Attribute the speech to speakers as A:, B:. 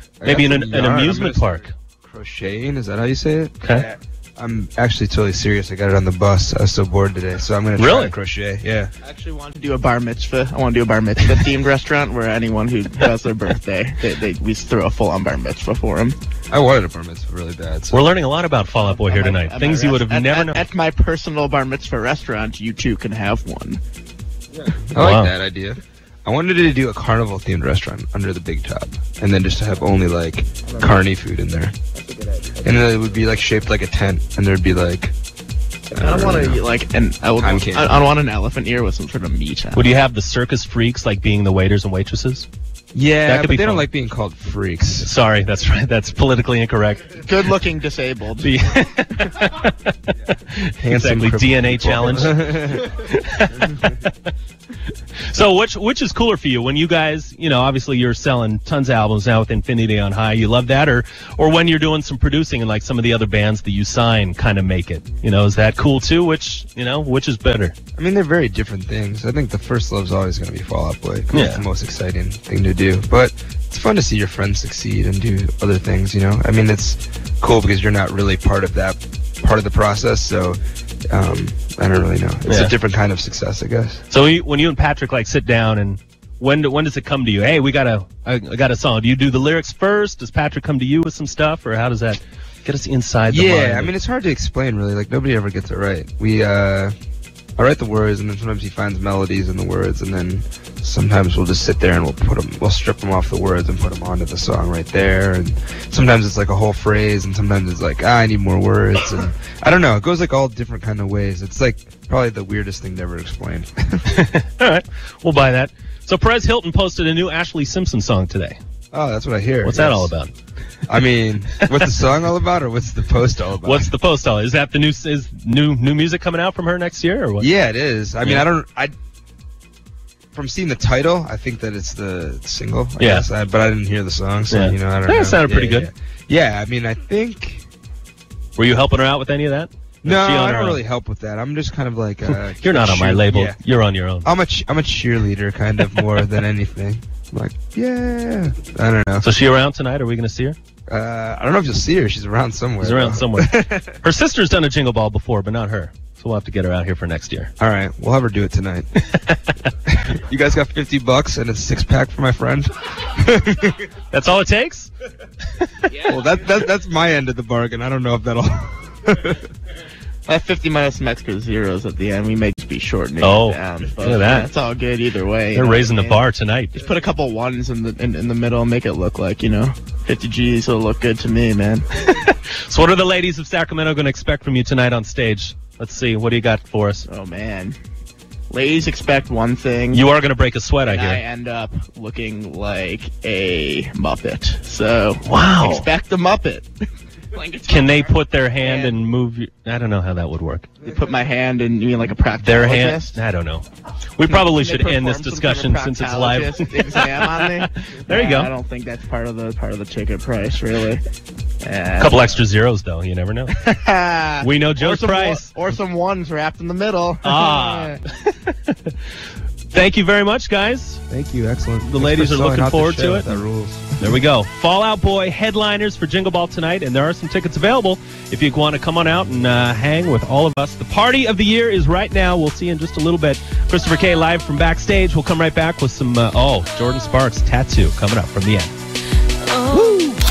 A: Maybe in an, an amusement park.
B: Crocheting. Is that how you say it?
A: Okay.
B: I'm actually totally serious. I got it on the bus. I was so bored today, so I'm gonna try
A: Really?
B: to crochet. Yeah.
C: I actually want to do a bar mitzvah. I want to do a bar mitzvah themed restaurant where anyone who does their birthday, they, they we throw a full on bar mitzvah for them.
B: I wanted a bar mitzvah really bad. So
A: We're learning a lot about Fall Out Boy here tonight.
C: At my
A: Things you would have
C: at,
A: never
C: at,
A: known.
C: At my personal bar mitzvah restaurant, you too can have one. Yeah.
B: I oh,
A: like
B: that idea. I wanted to do a carnival themed restaurant under the big top, and then just to have only like carny food in there, and then it would be like shaped like a tent, and there'd be like.
C: I don't want uh, to like an I, would,
B: I'm
C: I. I don't want an elephant ear with some sort of meat. on it.
A: Would you have the circus freaks like being the waiters and waitresses?
B: Yeah,
A: That could
B: but they
A: fun.
B: don't like being called freaks.
A: Sorry, that's right. That's politically incorrect.
C: Good looking disabled.
A: The exactly DNA challenge. so which which is cooler for you when you guys, you know, obviously you're selling tons of albums now with Infinity on High. You love that, or or when you're doing some producing and like some of the other bands that you sign kind of make it. You know, is that cool too? Which you know, which is better?
B: I mean, they're very different things. I think the first love's always going to be Fall Out Boy. 'cause
A: Yeah.
B: It's the most exciting thing to do. But it's fun to see your friends succeed and do other things, you know? I mean, it's cool because you're not really part of that part of the process. So, um, I don't really know. It's
A: Yeah.
B: a different kind of success, I guess.
A: So you- when you and Patrick like sit down and when do, when does it come to you? Hey, we got a I, I got a song. Do you do the lyrics first? Does Patrick come to you with some stuff, or how does that? Get us inside the
B: yeah,
A: mind.
B: I mean it's hard to explain really. Like nobody ever gets it right. We uh I write the words and then sometimes he finds melodies in the words and then sometimes we'll just sit there and we'll put them we'll strip them off the words and put them onto the song right there and sometimes it's like a whole phrase and sometimes it's like ah, I need more words and I don't know. It goes like all different kind of ways. It's like probably the weirdest thing to ever explain.
A: All right, we'll buy that. So Perez Hilton posted a new Ashlee Simpson song today.
B: oh, that's what I hear.
A: What's that all about?
B: I mean, what's the song all about or what's the post all about?
A: What's the post all? About? Is that the new is new new music coming out from her next year or what?
B: Yeah, it is. I mean,
A: Yeah.
B: I don't. I from seeing the title, I think that it's the single. I
A: Yeah.
B: I, but I didn't hear the song, so
A: Yeah.
B: you know, I don't
A: Yeah, it
B: know.
A: sounded pretty
B: Yeah,
A: good.
B: Yeah. yeah, I mean, I think.
A: Were you helping her out with any of that? Or
B: No, I don't
A: own?
B: really help with that. I'm just kind of like. Uh,
A: You're not on my label.
B: yeah.
A: You're on your own.
B: I'm a I'm a cheerleader kind of more than anything. I'm like, yeah, I don't know.
A: So she around tonight? Are we going to see her?
B: Uh, I don't know if you'll see her. She's around somewhere.
A: She's around
B: though.
A: somewhere. her sister's done a jingle ball before, but not her. So we'll have to get her out here for next year.
B: All right, we'll have her do it tonight. You guys got 50 bucks and a six pack for my friend.
A: That's all it takes?
B: well, that, that that's my end of the bargain. I don't know if that'll.
C: At 50 minus some extra zeros at the end, we may just be shortening
A: Oh,
C: it down.
A: look at that.
C: That's all good either way.
A: They're raising
C: I
A: the bar tonight.
C: Just put a couple ones in the in, in the middle and make it look like, you know, 50 G's will look good to me, man.
A: So what are the ladies of Sacramento going to expect from you tonight on stage? Let's see. What do you got for us?
C: Oh, man. Ladies expect one thing.
A: You are going to break a sweat, I
C: and I
A: hear.
C: end up looking like a Muppet. So,
A: Wow.
C: expect a Muppet. Like
A: Can they put their hand
C: Yeah.
A: and move? You? I don't know how that would work.
C: They put my hand in, you mean like a proctologist?
A: Their hand? I don't know. We probably should end this
C: perform kind
A: discussion
C: of
A: since it's live.
C: exam on me?
A: There you go.
C: I don't think that's part of the part of the ticket price, really.
A: A couple extra zeros, though. You never know. We know Joe's price.
C: or some ones wrapped in the middle.
A: Ah. Thank you very much, guys.
B: Thank you. Excellent.
A: The ladies are looking forward to it.
B: That rules.
A: There we go. Fall Out Boy headliners for Jingle Ball tonight, and there are some tickets available if you want to come on out and uh, hang with all of us. The party of the year is right now. We'll see you in just a little bit. Christopher K live from backstage. We'll come right back with some, uh, oh, Jordin Sparks tattoo coming up from the end.